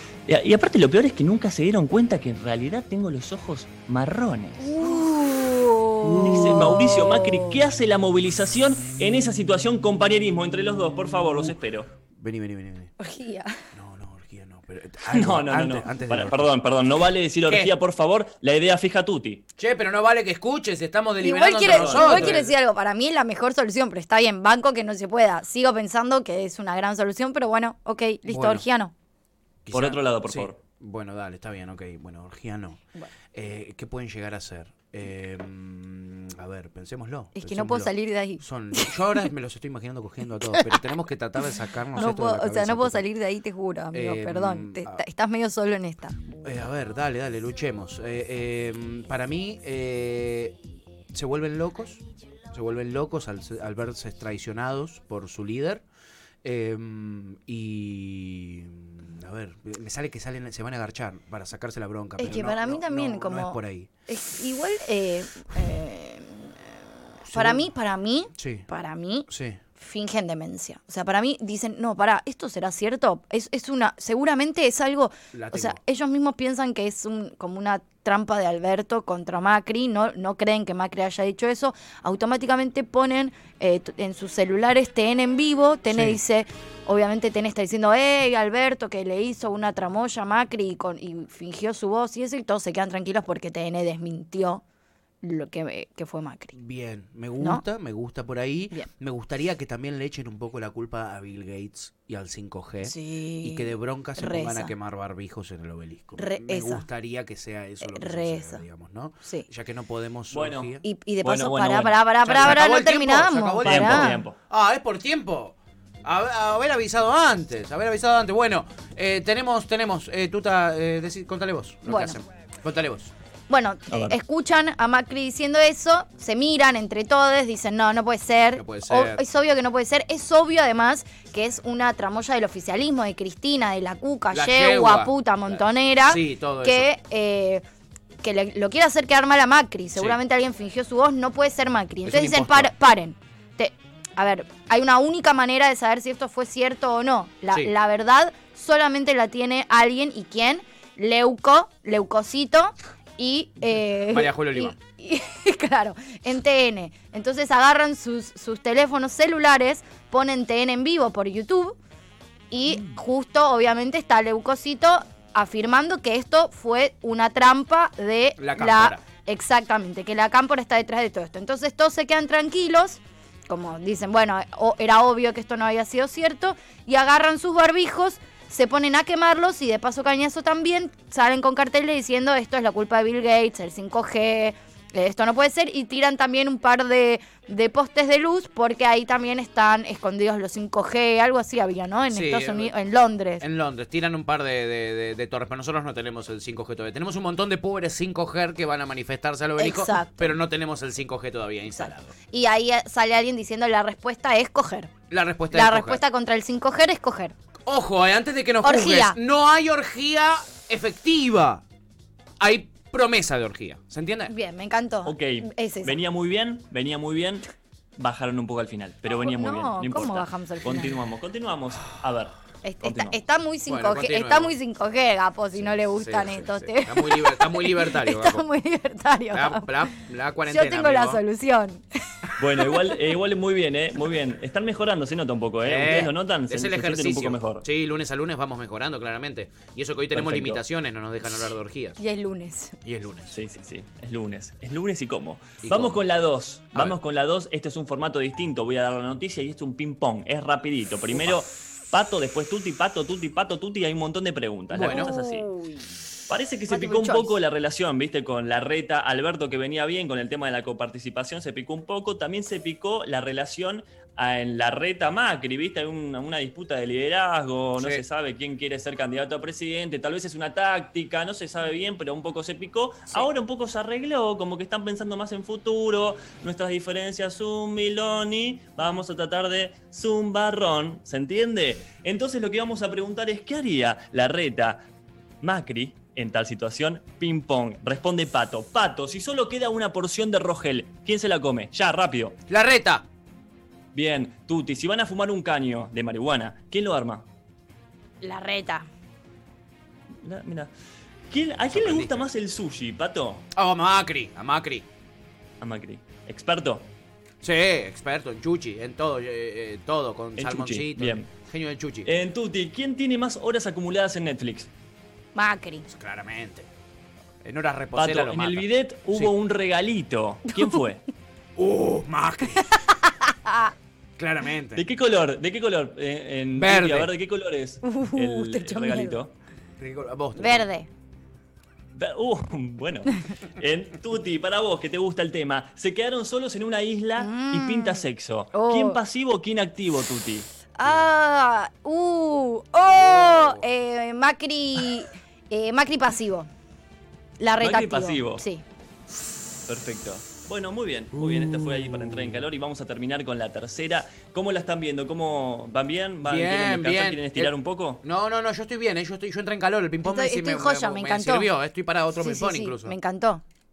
Y, a- y aparte lo peor es que nunca se dieron cuenta que en realidad tengo los ojos marrones. Dice Mauricio Macri, ¿qué hace la movilización en esa situación? Compañerismo entre los dos, por favor, los espero. Vení, vení, vení. vení. Orgía. No, no, orgía no. Pero, No, no, no, antes, no. Antes de Para, la- perdón, perdón, no vale decir orgía, por favor. La idea fija Tuti. Che, pero no vale que escuches, estamos deliberando Igual quiero, entre nosotros. igual quiero decir algo, para mí es la mejor solución, pero está bien, banco que no se pueda. Sigo pensando que es una gran solución, pero bueno, ok, listo, Bueno. Orgía no. Quizá- Por otro lado, por favor. Bueno, dale, está bien, ok. Bueno, orgía no. Eh, ¿Qué pueden llegar a hacer? Eh, mm, a ver, pensémoslo. Es que no puedo pensémoslo. salir de ahí. Son, yo ahora me los estoy imaginando cogiendo a todos, pero tenemos que tratar de sacarnos No esto de la puedo, o sea, cabeza, no puedo puta. salir de ahí, te juro, amigo, Eh, perdón. Te- ah. ta- estás medio solo en esta. Eh, a ver, dale, dale, luchemos. Eh, eh, para mí, eh, se vuelven locos. Se vuelven locos al, se- al verse traicionados por su líder. Eh, y. A ver, me sale que salen, se van a agarchar para sacarse la bronca. Ah, Es pero que no- para mí no- también, no- no como. es por ahí. es igual, eh, eh, para mí, para mí, Sí, para mí, sí. fingen demencia. O sea, para mí dicen, no, pará, ¿esto será cierto? Es, es una, seguramente es algo, La o sea, tengo. ellos mismos piensan que es un, como una trampa de Alberto contra Macri, no, no creen que Macri haya dicho eso, automáticamente ponen eh, t- en sus celulares TN en vivo, TN Sí. dice, obviamente TN está diciendo, hey, Alberto, que le hizo una tramoya a Macri y, con, y fingió su voz y eso, y todos se quedan tranquilos porque TN desmintió lo que, que fue Macri. Bien, me gusta, me gusta por ahí. Bien. Me gustaría que también le echen un poco la culpa a Bill Gates y al 5G. Sí. Y que de bronca se Re pongan esa. a quemar barbijos en el obelisco. Re me esa. gustaría que sea eso lo que Re suceda, esa. digamos, ¿no? Sí. Ya que no podemos Bueno, surgir. Y, y de Bueno, paso, bueno, pará, bueno. pará, pará, Ya, pará, se pará, acabó no el tiempo, se terminamos. acabó el pará. Tiempo, tiempo. Ah, es por tiempo. Haber, haber avisado antes, haber avisado antes. Bueno, eh, tenemos, tenemos, eh, Tuta, eh, decí- contale vos lo Bueno. que hacen. Contale vos. Bueno, A ver. escuchan a Macri diciendo eso, se miran entre todos, dicen, no, no puede ser. No puede O- ser. es obvio que no puede ser. Es obvio, además, que es una tramoya del oficialismo, de Cristina, de la cuca, La yegua. yegua, puta, montonera. Sí, todo que, eso. eh, que le- lo quiere hacer quedar mal a Macri. Seguramente alguien fingió su voz, no puede ser Macri. Es Entonces un dicen, impostor. "Par- paren. Te- a ver, hay una única manera de saber si esto fue cierto o no. La, Sí. la verdad solamente la tiene alguien y quién. Leuco, Leucocito y... eh, María Julia Oliva. y- y- claro, en TN. Entonces agarran sus, sus teléfonos celulares, ponen TN en vivo por YouTube y Mm. justo, obviamente, está Leucocito afirmando que esto fue una trampa de La cámpora. Exactamente, que la cámpora está detrás de todo esto. Entonces todos se quedan tranquilos, como dicen, bueno, o- era obvio que esto no había sido cierto, y agarran sus barbijos, se ponen a quemarlos y de paso cañazo también salen con carteles diciendo esto es la culpa de Bill Gates, el 5G, eh, esto no puede ser, y tiran también un par de, de postes de luz porque ahí también están escondidos los 5G, algo así había, ¿no? En Sí, Estados eh, Unidos, en Londres. En Londres, tiran un par de, de- de- de torres, pero nosotros no tenemos el 5G todavía. Tenemos un montón de pobres 5G que van a manifestarse al obelisco, Exacto. pero no tenemos el 5G todavía instalado. Y ahí eh, sale alguien diciendo la respuesta es coger. La respuesta La es coger. respuesta contra el 5G es coger. Ojo, eh, antes de que nos Orgía. juzgues, no hay orgía efectiva. Hay promesa de orgía. ¿Se entiende? Bien, me encantó. Ok, Ah, Es eso. venía muy bien, venía muy bien. Bajaron un poco al final, pero No, venía muy Ah, no, bien. No ¿cómo importa. bajamos al final? Continuamos, continuamos. A ver. Es- Está, continuamos. está muy 5G, continuemos. está muy 5G, Gapo, si no le gustan Sí, sí, estos sí. temas. Está muy, liber- está muy libertario. Está Gapo. muy libertario. La, Gapo. la- la cuarentena. Yo tengo la amigo. solución. Bueno, igual, eh, igual es muy bien, ¿eh? Muy bien. Están mejorando, se nota un poco, ¿eh? Eh, Ustedes lo notan, se, es se el sienten ejercicio. un poco mejor. Sí, lunes a lunes vamos mejorando, claramente. Y eso que hoy tenemos Perfecto. limitaciones, no nos dejan hablar de orgías. Y es lunes. Y es lunes. Sí, sí, sí. Es lunes. Es lunes y cómo. ¿Y Vamos cómo? con la 2. A Vamos ver. con la 2. Este es un formato distinto. Voy a dar la noticia y esto es un ping-pong. Es rapidito. Primero pato, después tuti, pato, tuti, pato, tuti. y Hay un montón de preguntas. La Bueno. cosa es así. Uy. Parece que se Multiple picó un choice. poco la relación, ¿viste? Con la reta Alberto que venía bien con el tema de la coparticipación, se picó un poco. También se picó la relación a- en la reta Macri, ¿viste? Hay una, una disputa de liderazgo, no Sí. se sabe quién quiere ser candidato a presidente, tal vez es una táctica, no se sabe bien, pero un poco se picó. Ahora un poco se arregló, como que están pensando más en futuro, nuestras diferencias, un Miloni, vamos a tratar de zumbarrón, ¿se entiende? Entonces lo que vamos a preguntar es, ¿qué haría la reta Macri en tal situación? Ping pong. Responde Pato. Pato, si solo queda una porción de Rogel, ¿quién se la come? Ya, rápido. La reta. Bien, Tuti, si van a fumar un caño de marihuana, ¿quién lo arma? La reta. La- mira. ¿Quién- ¿A quién le gusta más el sushi, Pato? Oh, a Macri. A Macri. A Macri. ¿Experto? Sí, experto en chuchi, en todo, eh, eh, todo, con En chuchi, salmoncito. bien. Eh, Genio del chuchi. En Tuti, ¿quién tiene más horas acumuladas en Netflix? Macri. Pues claramente. En horas reposeras Pato, lo en mata. el bidet hubo Sí. un regalito. ¿Quién fue? ¡Uh, Macri! claramente. ¿De qué color? ¿De qué color? Eh, en Verde. Tuti, a ver, ¿de qué color es Uh, el, te el echó regalito? ¿De qué- vos, Verde. Ve- Uh, bueno. En Tuti, para vos que te gusta el tema, se quedaron solos en una isla y Mm. pinta sexo. Oh. ¿Quién pasivo, quién activo, Tuti? Ah, uh, oh, eh, Macri, eh, Macri pasivo. La reta Macri activo. pasivo. Sí. Perfecto. Bueno, muy bien, muy bien. Esta fue ahí para entrar en Uh. calor y vamos a terminar con la tercera. ¿Cómo la están viendo? ¿Cómo van bien? ¿Van Bien, quieren descansar? bien. ¿Quieren estirar Eh, un poco? No, no, no, yo estoy bien, eh, yo, estoy, yo entré en calor, el ping-pong Estoy- sí estoy joya, me encantó. sirvió, eh, estoy para otro Sí, sí, ping-pong sí, incluso. Me encantó.